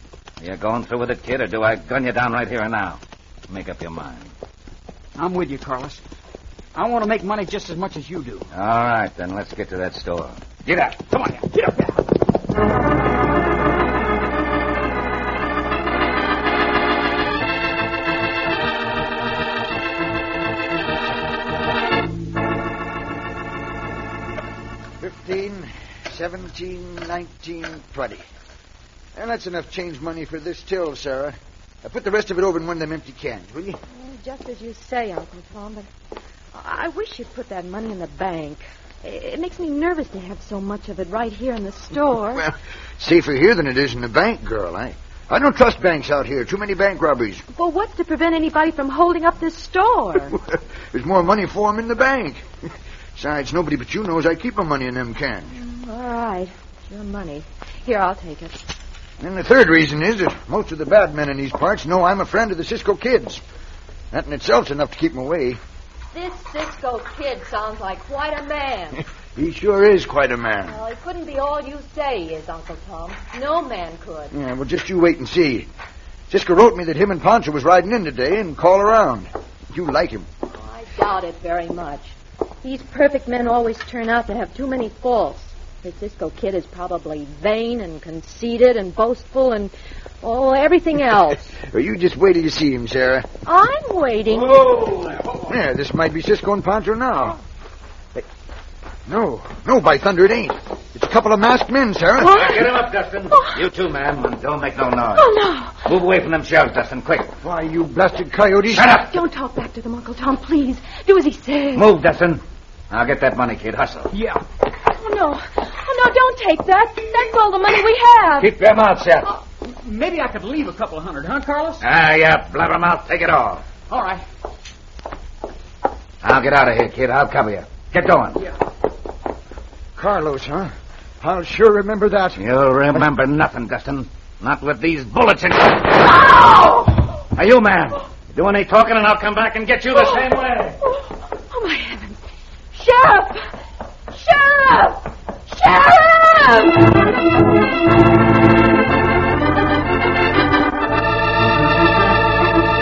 are you going through with it, kid, or do I gun you down right here and now? Make up your mind. I'm with you, Carlos. I want to make money just as much as you do. All right, then let's get to that store. Get up. Come on, now. get up. Now. Fifteen, seventeen, nineteen, twenty. And that's enough change money for this till, Sarah. Now put the rest of it over in one of them empty cans, will you? Just as you say, Uncle Tom, but I wish you'd put that money in the bank. I- It makes me nervous to have so much of it right here in the store. Well, safer here than it is in the bank, girl. I, I don't trust banks out here. Too many bank robberies. well, what's to prevent anybody from holding up this store? There's more money for 'em in the bank. Besides, nobody but you knows I keep my money in them cans. All right, it's your money. Here, I'll take it. And the third reason is that most of the bad men in these parts know I'm a friend of the Cisco kids. That in itself's enough to keep 'em away. This Cisco kid sounds like quite a man. He sure is quite a man. he couldn't be all you say he is, Uncle Tom. No man could. Yeah, well, just you wait and see. Cisco wrote me that him and Poncho was riding in today and call around. You like him. I doubt it very much. These perfect men always turn out to have too many faults. The Cisco kid is probably vain and conceited and boastful and, oh, everything else. Or you just wait till you see him, Sarah. I'm waiting. Yeah, this might be Cisco and Poncho now. Hey, No, no, by thunder, it ain't. It's a couple of masked men, Sarah. Get him up, Dustin. You too, ma'am. And don't make no noise. Oh, Move away from them shelves, Dustin, quick. Why, you blasted coyotes. Shut no. up. Don't talk back to them, Uncle Tom, please. Do as he says. Move, Dustin. I'll get that money, kid. Hustle. Yeah. Oh, no. Oh, no, don't take that. That's all the money we have. Keep your mouth shut. Maybe I could leave a couple of hundred, huh, Carlos? Ah, yeah, blabbermouth. Take it all. All right. I'll get out of here, kid. I'll cover you. Get going. Carlos, huh? I'll sure remember that. You'll remember nothing, Dustin. Not with these bullets in you. Now, you, ma'am. Do any talking, and I'll come back and get you the same way. Oh, oh, my heavens. Sheriff! Sheriff! Sheriff! out.